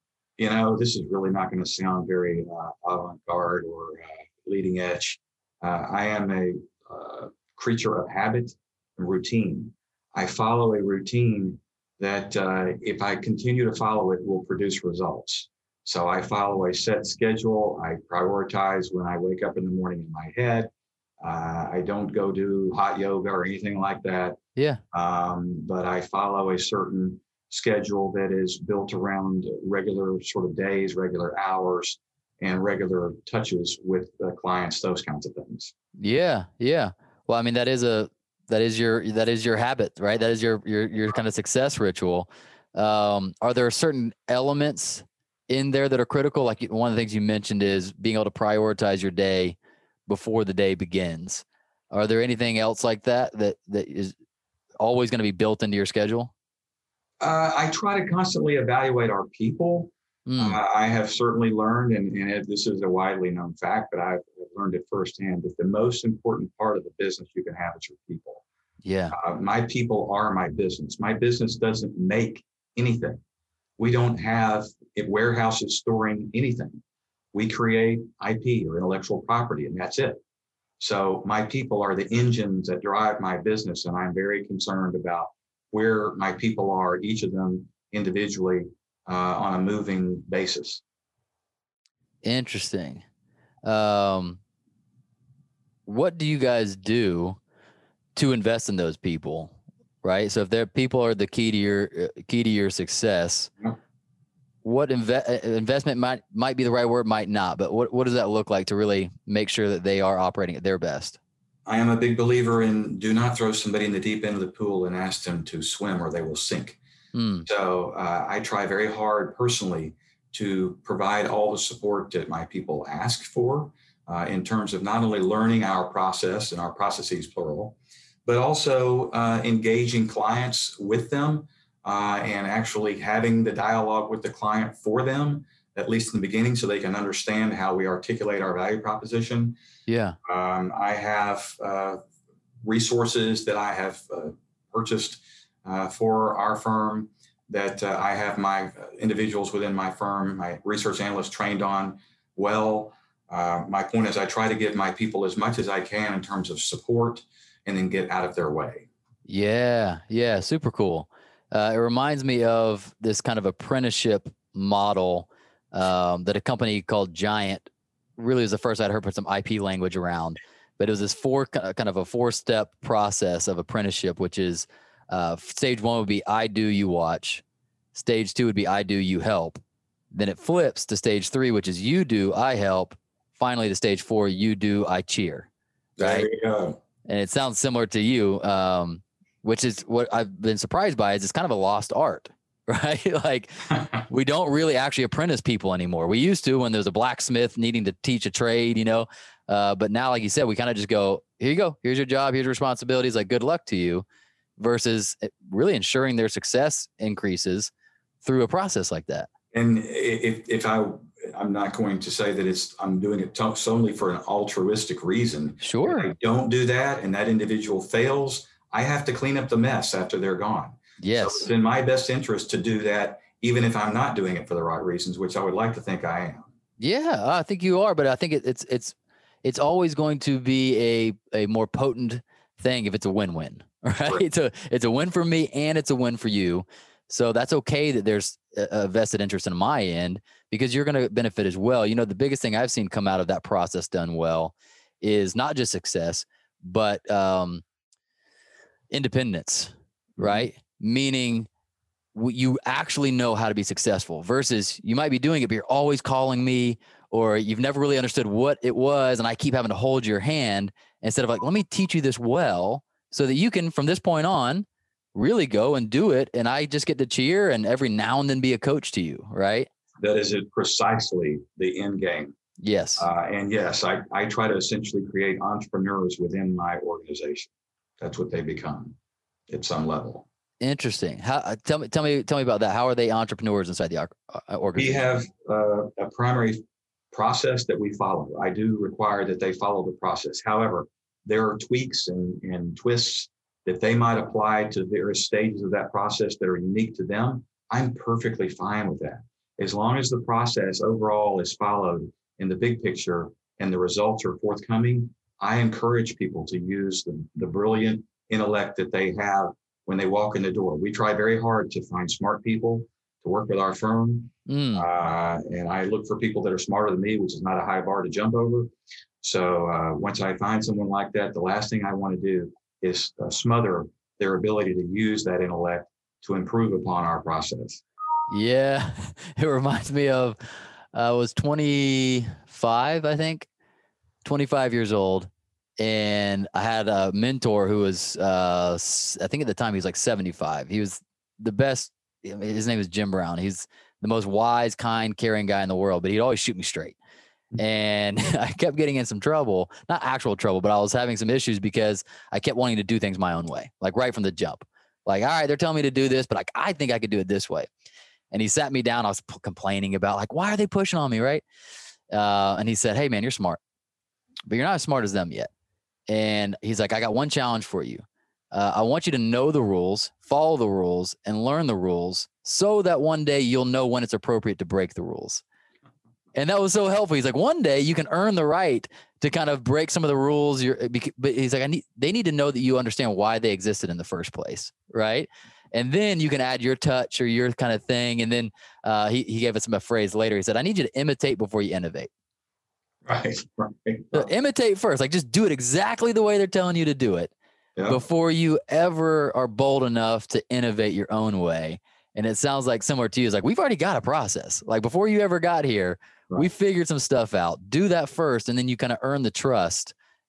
you know this is really not going to sound very uh, avant-garde or uh, leading edge uh, i am a uh, creature of habit and routine i follow a routine that uh, if i continue to follow it will produce results so I follow a set schedule. I prioritize when I wake up in the morning in my head. Uh, I don't go do hot yoga or anything like that. Yeah. Um, but I follow a certain schedule that is built around regular sort of days, regular hours, and regular touches with the clients, those kinds of things. Yeah. Yeah. Well, I mean, that is a, that is your, that is your habit, right? That is your, your, your kind of success ritual. Um, are there certain elements in there that are critical? Like one of the things you mentioned is being able to prioritize your day before the day begins. Are there anything else like that that that is always going to be built into your schedule? Uh, I try to constantly evaluate our people. Mm. Uh, I have certainly learned, and, and, this is a widely known fact, but I've learned it firsthand that the most important part of the business you can have is your people. Yeah. Uh, my people are my business. My business doesn't make anything. We don't have warehouses storing anything. We create IP or intellectual property, and that's it. So my people are the engines that drive my business, and I'm very concerned about where my people are, each of them individually, uh, on a moving basis. Interesting. Um, what do you guys do to invest in those people? right? So if their people are the key to your uh, key to your success, what inve- uh, investment might might be the right word, might not, but what what does that look like to really make sure that they are operating at their best? I am a big believer in do not throw somebody in the deep end of the pool and ask them to swim or they will sink. Mm. So uh, I try very hard personally to provide all the support that my people ask for uh, in terms of not only learning our process and our processes plural, but also uh, engaging clients with them uh, and actually having the dialogue with the client for them, at least in the beginning, so they can understand how we articulate our value proposition. Yeah. Um, I have uh, resources that I have uh, purchased uh, for our firm that uh, I have my individuals within my firm, my research analysts trained on well. Uh, my point is, I try to give my people as much as I can in terms of support and then get out of their way. Yeah, yeah, super cool. Uh, it reminds me of this kind of apprenticeship model um, that a company called Giant really was the first I'd heard put some IP language around. But it was this four kind of a four step process of apprenticeship, which is uh, stage one would be I do, you watch. Stage two would be I do, you help. Then it flips to stage three, which is you do, I help. Finally, to stage four, you do, I cheer. Right. And it sounds similar to you, um, which is what I've been surprised by. Is it's kind of a lost art, right? like we don't really actually apprentice people anymore. We used to when there's a blacksmith needing to teach a trade, you know. Uh, but now, like you said, we kind of just go, here you go, here's your job, here's your responsibilities. Like good luck to you, versus eh, really ensuring their success increases through a process like that. And if, if I I'm not going to say that it's I'm doing it solely for an altruistic reason. Sure. If I don't do that and that individual fails, I have to clean up the mess after they're gone. Yes. So it's in my best interest to do that, even if I'm not doing it for the right reasons, which I would like to think I am. Yeah, I think you are, but I think it, it's it's it's always going to be a a more potent thing if it's a win-win. Right? right. It's a it's a win for me and it's a win for you. So that's okay that there's a vested interest in my end because you're going to benefit as well. You know, the biggest thing I've seen come out of that process done well is not just success, but um, independence, mm-hmm. right? Meaning you actually know how to be successful versus you might be doing it, but you're always calling me or you've never really understood what it was. And I keep having to hold your hand instead of like, let me teach you this well so that you can, from this point on, really go and do it. And I just get to cheer and every now and then be a coach to you, right? That is it precisely the end game. Yes. Uh, and yes, I, I try to essentially create entrepreneurs within my organization. That's what they become at some level. Interesting. How, uh, tell me, tell me, tell me about that. How are they entrepreneurs inside the uh, organization? We have uh, a primary process that we follow. I do require that they follow the process. However, there are tweaks and, and twists that they might apply to various stages of that process that are unique to them. I'm perfectly fine with that. As long as the process overall is followed in the big picture and the results are forthcoming, I encourage people to use the, the brilliant intellect that they have when they walk in the door. We try very hard to find smart people to work with our firm. Mm. Uh, and I look for people that are smarter than me, which is not a high bar to jump over. So uh, once I find someone like that, the last thing I want to do is uh, smother their ability to use that intellect to improve upon our process. Yeah, it reminds me of I was 25, I think, 25 years old, and I had a mentor who was, uh, I think at the time he was like 75. He was the best. His name is Jim Brown. He's the most wise, kind, caring guy in the world, but he'd always shoot me straight. Mm. And I kept getting in some trouble, not actual trouble, but I was having some issues because I kept wanting to do things my own way, like right from the jump. Like, all right, they're telling me to do this, but like, I think I could do it this way and he sat me down. I was p- complaining about like, why are they pushing on me, right? Uh, and he said, "Hey, man, you're smart, but you're not as smart as them yet." And he's like, "I got one challenge for you. Uh, I want you to know the rules, follow the rules, and learn the rules, so that one day you'll know when it's appropriate to break the rules." And that was so helpful. He's like, one day you can earn the right to kind of break some of the rules. You're, but he's like, I need, they need to know that you understand why they existed in the first place, right? and then you can add your touch or your kind of thing. And then uh, he he gave us a phrase later. He said, "I need you to imitate before you innovate." Right, right. So imitate first, like just do it exactly the way they're telling you to do it yeah. before you ever are bold enough to innovate your own way. And it sounds like similar to you. is like we've already got a process. Like before you ever got here, right. we figured some stuff out. Do that first, and then you kind of earn the trust